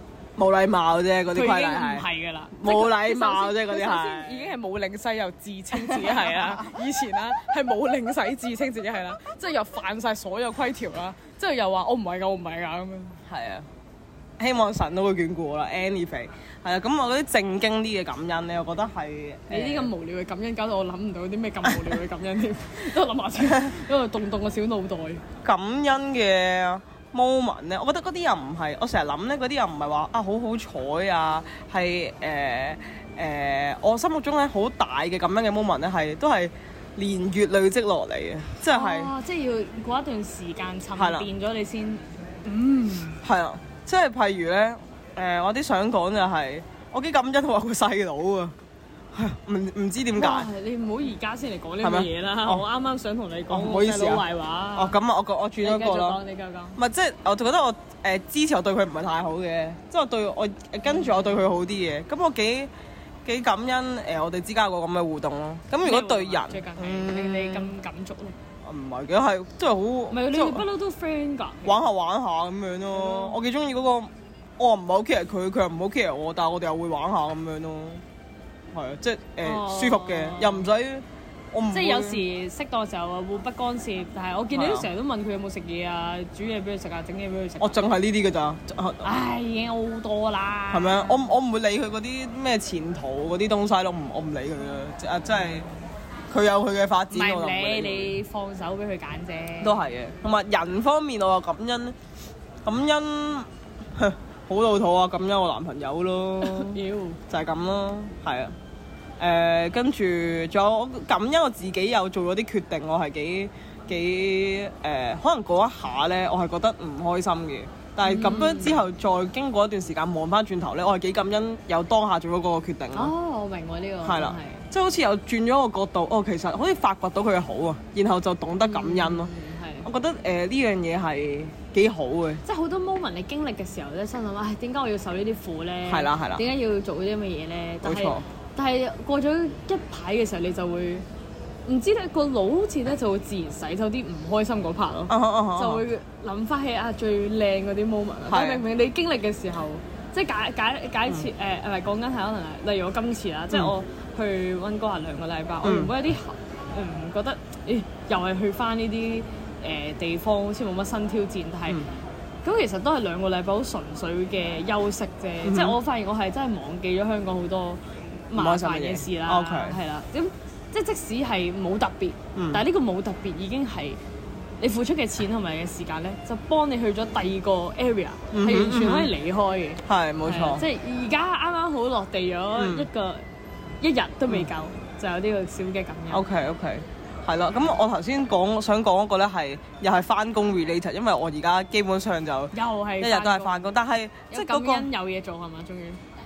冇禮貌啫嗰佢啲已規例經唔係，係㗎啦，冇禮貌啫即係佢嗰啲佢首先係已經係冇領洗又自稱自己 係啦，以前啦係冇領洗自稱自己係哦啦，即係又犯晒所有規條啦，之後又話我唔係㗎，我唔係㗎咁樣。係啊，希望神都會眷顧我啦。Anyway，係啊，咁我嗰啲正經啲嘅感恩咧，我覺得係你呢誒咁無聊嘅感恩，搞到我諗唔到啲咩咁無聊嘅感恩 添，都諗下先，因為動動個小腦袋。感恩嘅 moment 咧，我覺得嗰啲又唔係，我成日諗咧嗰啲又唔係話啊好好彩啊，係誒誒，我心目中咧好大嘅感恩嘅 moment 咧係都係年月累積落嚟嘅，即係哦，即係要過一段時間沉係啦澱咗你先。係啊，即係譬如咧誒、我啲想講就係、我幾感恩我有個細佬啊， 係啊唔唔知點解。哇！你唔好而家先嚟講呢係咩個嘢啦，哦我啱啱想同你講哦唔好我意思細啊佬壞話。哦，咁啊，我我轉你咗繼續個啦講，。你繼續講。唔係即係我就覺得我誒、呃之前我對佢唔係太好嘅，即係我對我跟住我對佢好啲嘅，咁我幾幾感恩誒、呃我哋之間有個咁嘅互動咯。咁如果對人，最近係嗯令你咁感觸咧，唔係嘅係真係好，唔係你即係不嬲都 friend 㗎。玩下玩下咁樣咯。我幾中意嗰個，我唔係好 care 佢，佢又唔好 care 我，但係我哋又會玩下咁樣咯。係啊，即係誒、呃哦舒服嘅，又唔使我唔即係有會時適當時候會不干涉，但係我見你係都啊成日都問佢有冇食嘢啊，煮嘢俾佢食啊，整嘢俾佢食啊。我淨係呢啲嘅咋。唉，已經好多啦。係咪啊？我唔我唔會理佢嗰啲咩前途嗰啲東西咯，唔我唔理佢啦。即啊，真係佢有佢嘅發唔展，我就唔係會你，理你放手俾佢揀啫。佢都係嘅。同埋人方面，我又感恩，感恩好老土啊！感恩我男朋友咯，妖，就係咁咯，係啊。誒、跟住仲有我感恩我自己有做咗啲決定，我係幾幾誒、可能嗰一下咧，我係覺得唔開心嘅。但係嗯咁樣之後，再經過一段時間望翻轉頭咧，我係幾感恩有當下做咗嗰個決定咯。哦，我明喎呢個。係啦，即係好似又轉咗個角度，哦，其實好似發掘到佢嘅好啊，然後就懂得感恩咯。真係。嗯係我覺得誒呢、樣嘢係幾好嘅，即係好多 moment 你經歷嘅時候咧，心諗唉，點解我要受呢啲苦咧？係啦係啦點解要做呢啲咁嘅嘢咧？但冇係錯但係過咗一排嘅時候，你就會唔知咧個腦好似咧就會自然洗走啲唔開心嗰 part 咯，啊哈啊哈就會諗翻起啊最靚嗰啲 moment 啊係。但係明明你經歷嘅時候，即係假假假設誒唔係講緊係可能係，例如我今次啊啦，即係嗯我去温哥華兩個禮拜，我嗯原本有啲唔覺得，咦又係去翻呢啲誒地方，好似冇乜新挑戰，但係。嗯咁其實都係兩個禮拜好純粹嘅休息啫，嗯即係我發現我係真係忘記咗香港好多麻煩嘅事啦，唔開心嘅嘢係啦，咁即係即使係冇特別，嗯但係呢個冇特別已經係你付出嘅錢同埋嘅時間咧，就幫你去咗第二個 area，係、嗯哼完全可以離開嘅，係冇係啊錯，即係而家啱啱好落地咗嗯一個、一日都未夠，就有呢個小嘅感恩。 OK OK，係啦。咁我頭先講想講嗰個咧係又係翻工 related，因為我而家基本上就又係一日都係翻工，但係即係有嗰、感個恩有嘢做係嘛？終於，